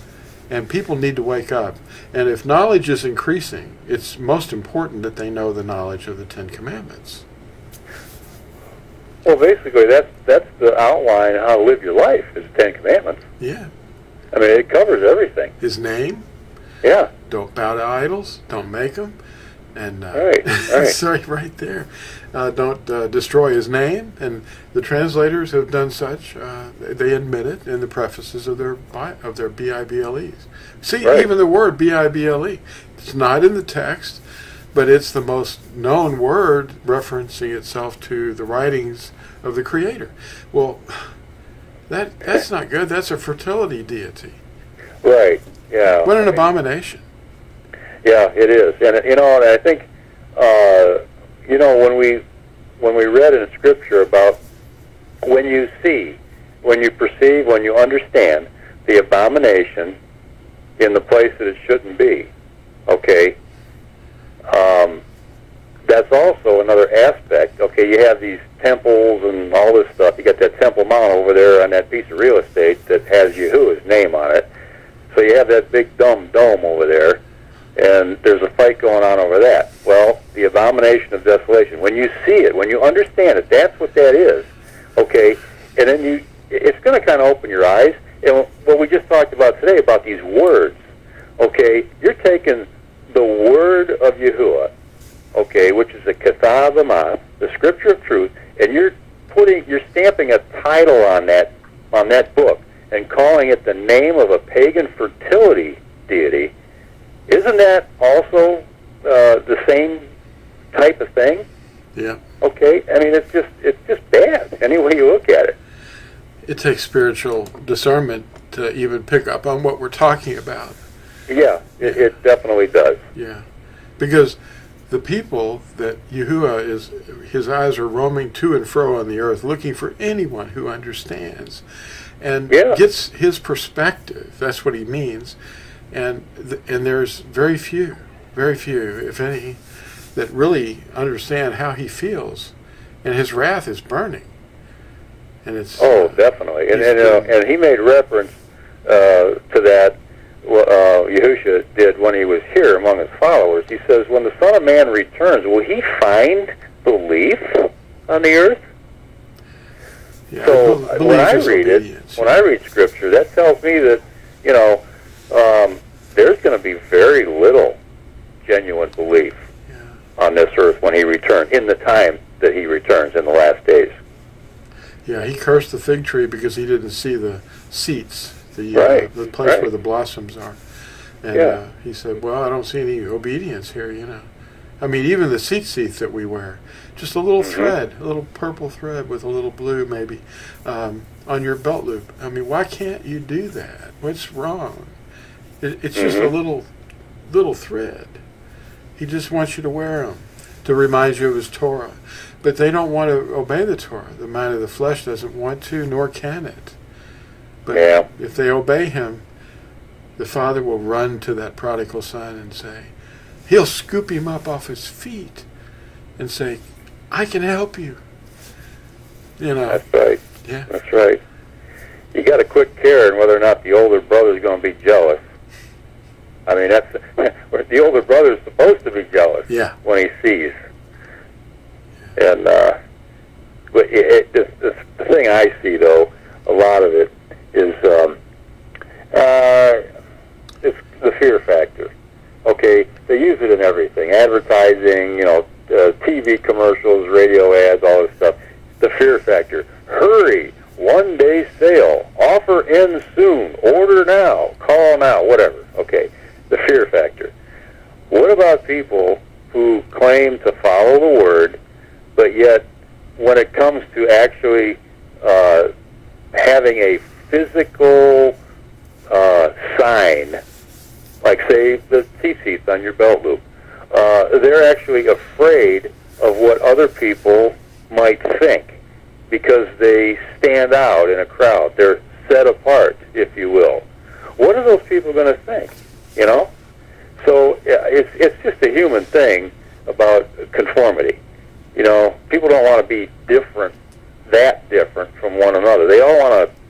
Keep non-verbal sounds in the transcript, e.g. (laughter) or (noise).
And people need to wake up. And if knowledge is increasing, it's most important that they know the knowledge of the Ten Commandments. Well, basically, that's that's the outline of how to live your life is the Ten Commandments. Yeah. I mean, it covers everything. His name, Yeah. don't bow to idols, don't make them. And uh, Right, (laughs) right. sorry, right there. Uh, don't uh, destroy his name. And the translators have done such. Uh, they admit it in the prefaces of their of their BIBLEs. See, Right. even the word BIBLE, it's not in the text, but it's the most known word referencing itself to the writings of the Creator. Well, that that's not good. That's a fertility deity. Right. Yeah. What an abomination. Yeah, it is, and you know, I think, uh, you know, when we when we read in Scripture about when you see, when you perceive, when you understand the abomination in the place that it shouldn't be, okay. Um, that's also another aspect. Okay, you have these temples and all this stuff. You got that Temple Mount over there on that piece of real estate that has Yahuwah's name on it. So you have that big dumb dome over there and there's a fight going on over that. Well, the abomination of desolation. When you see it, when you understand it, that's what that is. Okay, and then you, it's going to kind of open your eyes. And what we just talked about today about these words. Okay, you're taking the word of Yahuwah, okay, which is the Kathah Amath, the Scripture of Truth, and you're putting, you're stamping a title on that, on that book, and calling it the name of a pagan fertility deity isn't that also uh, the same type of thing? Yeah. Okay, I mean it's just it's just bad (laughs) any way you look at it. It takes spiritual discernment to even pick up on what we're talking about. Yeah, it, it definitely does. Yeah. Because the people that Yahuwah is, his eyes are roaming to and fro on the earth, looking for anyone who understands and Yeah. gets his perspective. That's what he means. And, th- and there's very few, very few, if any, that really understand how he feels. And his wrath is burning. And it's. Oh, definitely. And and, uh, and he made reference uh, to that. Uh, Yahusha did when he was here among his followers. He says, "When the Son of Man returns, will he find belief on the earth?" yeah, So when I read obedience. it, when I read Scripture, that tells me that you know um, there's going to be very little genuine belief. On this earth when He returns in the time that He returns in the last days. Yeah, he cursed the fig tree because he didn't see the seats, the Right, uh, the place right. where the blossoms are. And Yeah. uh, he said, "Well, I don't see any obedience here." You know, I mean, even the tzitzits that we wear, just a little Mhm. thread, a little purple thread with a little blue maybe um, on your belt loop. I mean, why can't you do that? What's wrong? It, it's just a Mhm. little little thread. He just wants you to wear them to remind you of his Torah. But they don't want to obey the Torah. The mind of the flesh doesn't want to, nor can it. But Yeah. if they obey him, the father will run to that prodigal son and say, he'll scoop him up off his feet and say, I can help you. You know, That's right. Yeah. That's right. You got to quit caring whether or not the older brother's going to be jealous. I mean, that's (laughs) the older brother's supposed to be jealous Yeah. when he sees. And uh, but it, it, this, the thing I see though, a lot of it is um, uh, it's the fear factor. Okay, they use it in everything: advertising, you know, uh, TV commercials, radio ads, all this stuff. The fear factor. Hurry! One day sale. Offer ends soon. Order now. Call now. Whatever. Okay. The fear factor. What about people who claim to follow the word, but yet when it comes to actually uh, having a physical uh, sign, like say the tzitzits on your belt loop, uh, they're actually afraid of what other people might think because they stand out in a crowd. They're set apart, if you will. What are those people going to think? You know. So it's it's just a human thing about conformity. You know, people don't want to be different, that different from one another. They all want